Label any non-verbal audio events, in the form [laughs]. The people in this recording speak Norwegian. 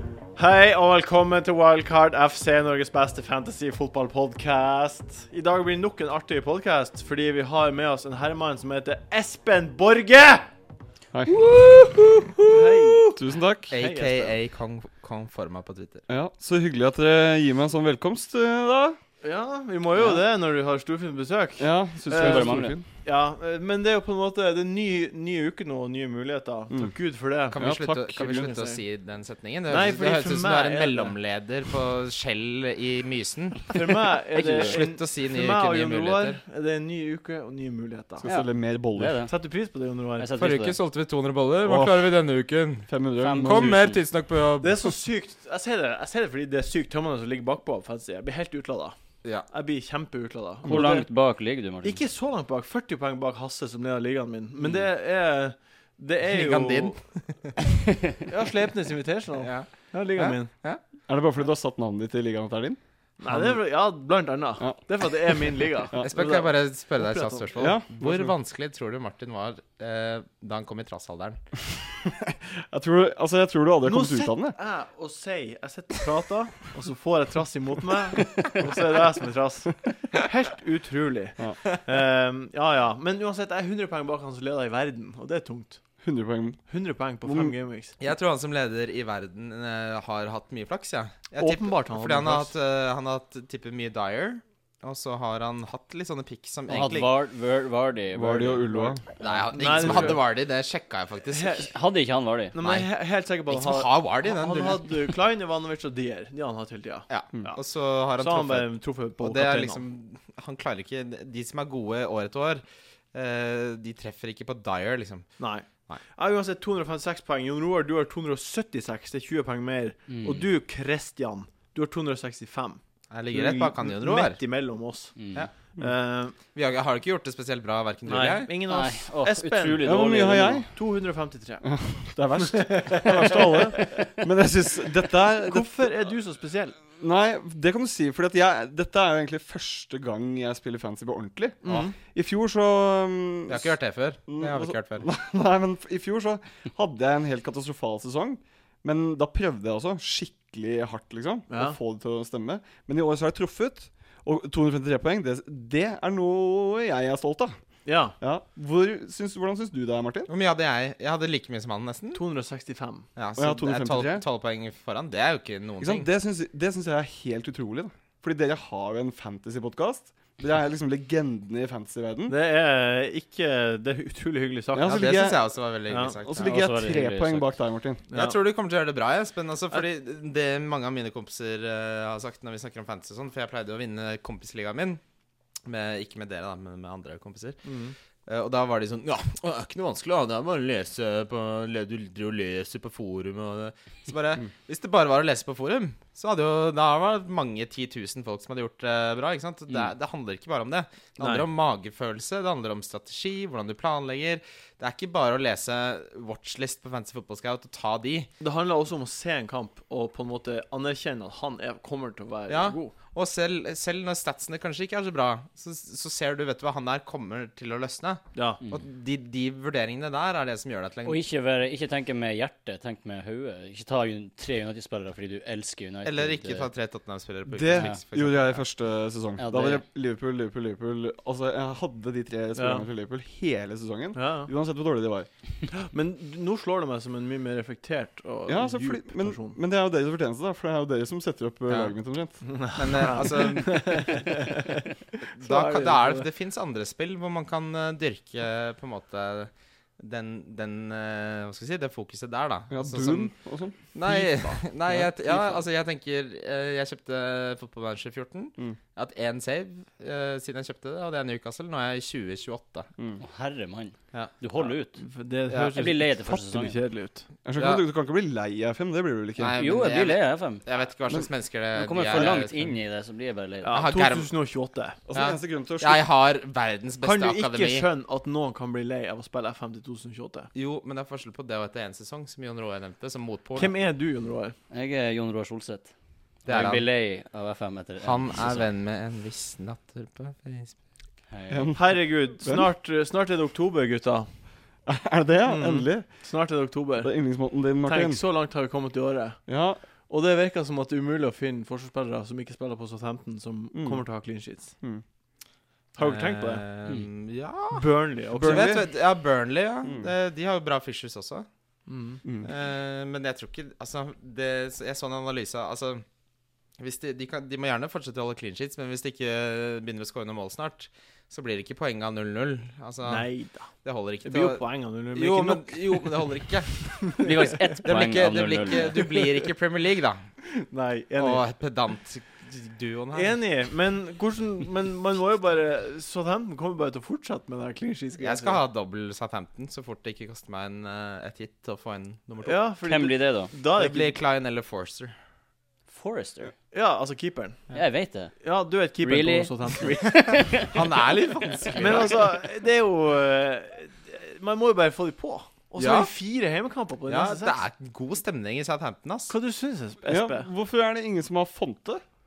Hei og velkommen til Wildcard FC, Norges beste fantasy-fotballpodkast. I dag blir det nok en artig podkast fordi vi har med oss en herremann som heter Espen Borge. Hei. Hei. Tusen takk. Hei, AKA Kong, Kong for meg på Twitter. Ja, Så hyggelig at dere gir meg en sånn velkomst, eh, da. Ja, vi må jo det når du har storfint besøk. Ja, synes Eh, bare jeg var mangler. storfin. Ja, eh, men det er jo på en måte Det er en ny, ny uke nå, og nye muligheter. Så Mm. gud for det. Kan vi Ja, slutte, takk, kan vi Gunnar. slutte å si den setningen? Det Nei, høres det fordi høres for ut som du er meg en er det- mellomleder på Skjell i Mysen. For meg [laughs] er det en, Slutt å si for nye meg og uker, nye Jon Roar muligheter. er det en ny uke og nye muligheter. Skal Ja. selge mer Det boller. er det. Setter du pris på det, Jon Roar? Jeg setter pris på Forrige uke det. solgte vi 200 boller. Åh. Hva klarer vi denne uken? 500. Fem- Kom mer tidsnakk på jobb. Det er så sykt Jeg sier det, jeg sier det fordi det er sykt tømmende som ligger bakpå. Fancy. Jeg blir helt utlada. Ja. Jeg blir kjempeutladet Hvor langt bak ligger du, Martin? Ikke så langt bak. 40 poeng bak Hasse, som leder ligaen min. Men det er Det er jo Mm. Ligaen din? [laughs] ja, Slepnes Invitational. Ja. Ja, ligaen Ja. min. Er det bare fordi du har satt navnet ditt i ligaen at det er din? Nei, det er, ja, blant annet. Ja. Det er for at det er min liga. Ja. Espen, kan jeg bare spørre deg et kjapt spørsmål? Ja, vær Hvor så god. vanskelig tror du Martin var eh, da han kom i trassalderen? Jeg tror, altså, jeg tror du aldri har Nå kommet ut sitter av den. jeg. jeg og sier Jeg sitter og prater, og så får jeg trass imot meg, og så er det jeg som er trass. Helt utrolig. Ja Ja. ja, ja. Men uansett, jeg er 100 poeng bak han som leder i verden, og det er tungt. 100 poeng. 100 poeng på Hvor- fem [laughs] gameweeks. Jeg tror han som leder i verden eh, har hatt mye flaks, ja. jeg. tipper- Åpenbart han har Fordi han mye har flaks. hatt, eh, han har hatt tipper mye Dyer. Og så har han hatt litt sånne pick som Han hadde egentlig Var- Var- Vardy Vardy og Ulloa. Nei, han, Nei, ingen som det- hadde Vardy, det sjekka jeg faktisk. Hadde ikke han Vardy? Nei, men jeg er he- helt sikker på Ingen at som han har har Vardy, den han dullen. hadde Klein, Ivanovic og Dier. De har han hatt hele tida. Ja. Ja. Og så har han Så har han truffet. bare truffet på Og det er kapteinene. liksom Han klarer ikke De som er gode år etter år, eh, de treffer ikke på Dyer, liksom. Nei. Nei. Jeg har uansett 256 poeng. Jon Roar, du har 276. Det er 20 poeng mer. Mm. Og du, Christian, du har 265. Jeg ligger rett bak han, Jon Roar. Midt imellom oss. Mm. Ja. Eh, Vi har, har ikke gjort det spesielt bra, verken du nei, eller jeg. ingen av Nei, oss. åh, Espen. utrolig dårlig. Ja, hvor mye har jeg? 253. [laughs] Det er verst. Det er verst av alle. Men jeg syns dette er det, Hvorfor er du så spesiell? Nei, det kan du si. For jeg, dette er jo egentlig første gang jeg spiller fancy på ordentlig. Mm. I fjor så um, Vi har ikke hørt det før. Mm. Det har vi ikke hørt før. [laughs] Nei, men f- i fjor så hadde jeg en helt katastrofal sesong. Men da prøvde jeg også skikkelig hardt, liksom. Ja. Å få det til å stemme. Men i år så har jeg truffet. Og 253 poeng, det, det er noe jeg er stolt av. Ja. Ja. Hvor, syns, hvordan syns du det er, Martin? Hvor mye hadde jeg? Jeg hadde like mye som han, nesten. 265. Ja, Og jeg så det har er 253. tolv poeng foran. Det er jo ikke noen Ikke ting. sant? Det syns, det syns jeg er helt utrolig. da. Fordi dere har jo en fantasypodkast. Dere er liksom legendene i fantasyverden. Det er ikke Det er utrolig hyggelig sagt. Ja, Ja, så det altså, ligger Altså, syns jeg også var veldig Ja, hyggelig sagt. Og så ja. ligger og så var jeg det tre hyggelig poeng sagt. bak deg, Martin. Ja. Jeg tror du kommer til å gjøre det bra, Espen. Altså, fordi det mange av mine kompiser eh, har sagt når vi snakker om fantasy og sånn, for jeg pleide å vinne kompisligaen min, med, ikke med dere, da, men med andre kompiser. Mm. Eh, og da var de sånn Ja, det er ikke noe vanskelig, da. Det er bare å lese på le- Du driver og leser på forum og det. Så bare Hvis det bare var å lese på forum, så hadde jo Da var det mange 10 000 folk som hadde gjort det bra, ikke sant? Det, er- det handler ikke bare om det. Det handler Nei. om magefølelse, det handler om strategi, hvordan du planlegger. Det er ikke bare å lese watchlist på Fantasy Football Scout og ta de. Det handler også om å se en kamp og på en måte anerkjenne at han er, kommer til å være Ja. god. Og selv, selv når statsene kanskje ikke er så bra, så, så ser du vet du hva han der kommer til å løsne. Ja. Og de, de vurderingene der er det som gjør deg til Og en ikke, være, ikke tenke med hjertet, tenk med hodet. Ikke ta un- tre United-spillere fordi du elsker United. Eller ikke ta tre Tottenham-spillere på Det Utenriks, for gjorde eksempel. jeg i første sesong. Ja, Da var det det- Liverpool, Liverpool, Liverpool. Altså, jeg hadde de tre spillerne Ja. fra Liverpool hele sesongen. Ja. Uansett hvor dårlige de var. Men nå slår det meg som en mye mer reflektert og Ja, så fordi, djup men, person. men det er jo deres fortjeneste, da. For det er jo dere som setter opp eh, Ja. laget [laughs] mitt omtrent. Men eh, [laughs] altså da, er vi kan, da er inne på det, det fins andre spill hvor man kan eh, dyrke eh, på en måte den, den eh, Hva skal vi si Det fokuset der, da. Ja, Sånn som- Boom og sånn. Nei, [laughs] nei Ja, jeg, ja, FIFA. altså jeg tenker eh, Jeg kjøpte Football Manager 14. Mm. Jeg har hatt én save eh, siden jeg kjøpte det, og det er Newcastle. Nå er jeg i 2028. Mm. Å, herre mann. Ja. Du holder ut. For Det Ja, høres Jeg blir lei etter første ufattelig sesongen. kjedelig ut. Jeg skjønner Ja. ikke at du, du kan ikke bli lei av FM, det blir du vel ikke? Nei, Jo, men jeg blir det- lei av FM. Jeg vet ikke hva slags mennesker det Når jeg kommer de for er, eh, langt jeg- inn i det, så blir jeg bare lei. av Ja, Jeg har Germ- 2028. Altså, Ja. Den eneste grunnen til å slutte Jeg har verdens beste Kan du ikke akademi. skjønne at noen kan bli lei av å spille FM til 2028? Jo, men det er forskjell på det og etter én sesong, som Jon Roar nevnte, som motpol. Hvem er du, Jon Roar? det. Jeg er Jon Roar Solseth. Det er Jeg blir han. lei av FM etter en Han er sesong. venn med en viss natter på Facebook. Hei. Herregud, snart, eh, snart er det oktober, gutta. [laughs] Er det det? ja? Mm. Endelig? Snart er det Det oktober. er yndlingsmåten din, Martin. Tenk, så langt har vi kommet i året. Ja, Og det virker som at det er umulig å finne forsvarsspillere som ikke spiller på Southampton, som Mm. kommer til å ha clean sheets. Mm. Har dere tenkt på det? Ehm, ja Mm. Eh, Burnley Så også. Burnley? vet, vet, ja, Burnley. Ja. Mm. Eh, De har jo bra fishers også. Mm. Mm. Eh, men jeg tror ikke Altså, det, jeg så en analyse Altså, hvis de, de, kan, de må gjerne fortsette å holde clean sheets, men hvis de ikke begynner å skåre noen mål snart, så blir det ikke poeng av 0-0. Altså, Nei da. det holder ikke Det til blir jo å poeng av 0-0, men jo ikke men, nok. jo, men det holder [laughs] ikke. Det blir faktisk ett Det blir poeng ikke, av det blir ikke 0-0. Du blir ikke Premier [laughs] League, da. Nei, enig. Og pedantduoen her. Enig, men hvordan Men man må jo bare Southampton kommer bare til å fortsette med den her clean sheets. Jeg skal ha dobbel Southampton så fort det ikke koster meg en, eh, et hit å få en nummer to. Ja, fordi Hvem blir det, da? Da er det det blir ikke Klein eller Forster. Forrester? Ja, altså keeperen. Ja, jeg vet det. Ja, du er et keeper Really? på Southampton. Han er litt vanskelig. Men altså, det er jo eh, Man må jo bare få de på. Og så Ja. har vi fire hjemmekamper på de Ja, neste det seks. er god stemning i Southampton, ass. Hva du syns du, ja. Espe? Hvorfor er det ingen som har fonte?